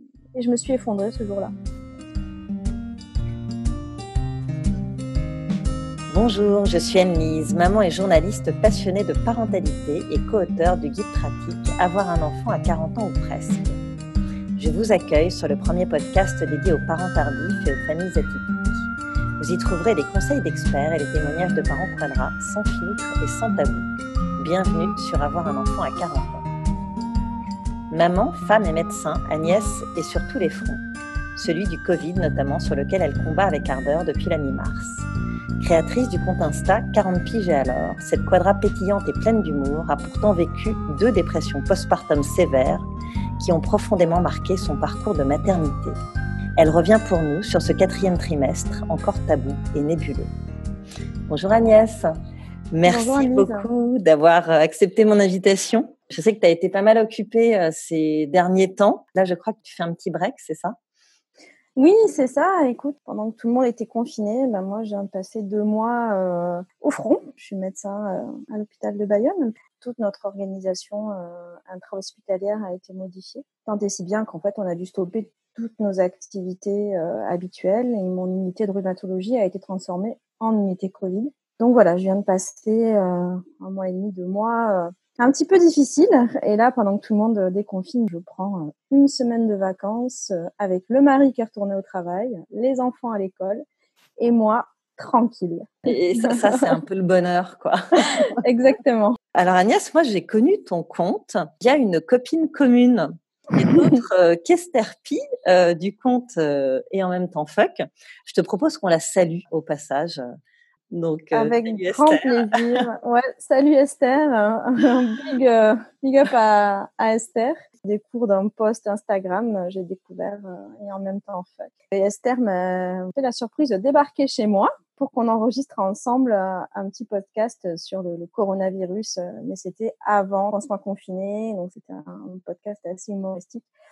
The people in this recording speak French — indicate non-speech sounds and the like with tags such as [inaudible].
Et je me suis effondrée ce jour-là. Bonjour, je suis Anne-Lise, maman et journaliste passionnée de parentalité et co-auteur du guide pratique Avoir un enfant à 40 ans ou presque. Je vous accueille sur le premier podcast dédié aux parents tardifs et aux familles atypiques. Vous y trouverez des conseils d'experts et les témoignages de parents quadras sans filtre et sans tabou. Bienvenue sur Avoir un enfant à 40 ans. Maman, femme et médecin, Agnès est sur tous les fronts. Celui du Covid notamment, sur lequel elle combat avec ardeur depuis la mi-mars. Créatrice du compte Insta 40 piges et alors, cette quadra pétillante et pleine d'humour a pourtant vécu deux dépressions postpartum sévères qui ont profondément marqué son parcours de maternité. Elle revient pour nous sur ce quatrième trimestre, encore tabou et nébuleux. Bonjour Agnès. Merci beaucoup d'avoir accepté mon invitation. Je sais que tu as été pas mal occupée euh, ces derniers temps. Là, je crois que tu fais un petit break, c'est ça? Oui, c'est ça. Écoute, pendant que tout le monde était confiné, ben moi, j'ai passé deux mois euh, au front. Je suis médecin euh, à l'hôpital de Bayonne. Toute notre organisation euh, intra-hospitalière a été modifiée. Tant et si bien qu'en fait, on a dû stopper toutes nos activités habituelles et mon unité de rhumatologie a été transformée en unité Covid. Donc voilà, je viens de passer un mois et demi, deux mois un petit peu difficile. Et là, pendant que tout le monde euh, déconfine, je prends euh, une semaine de vacances euh, avec le mari qui est retourné au travail, les enfants à l'école et moi tranquille. Et ça, ça c'est un peu le bonheur, quoi. [laughs] Exactement. Alors Agnès, moi j'ai connu ton compte. Il y a une copine commune et d'autres euh, du compte et en même temps Fuck. Je te propose qu'on la salue au passage. Donc, euh, Avec grand plaisir. Ouais, salut Esther. [laughs] big, euh, big up à, à Esther. Des cours d'un post Instagram, euh, j'ai découvert et en même temps fuck. Et Esther m'a fait la surprise de débarquer chez moi pour qu'on enregistre ensemble euh, un petit podcast sur le, coronavirus, euh, mais c'était avant qu'on soit confiné, donc c'était un podcast assez humoristique.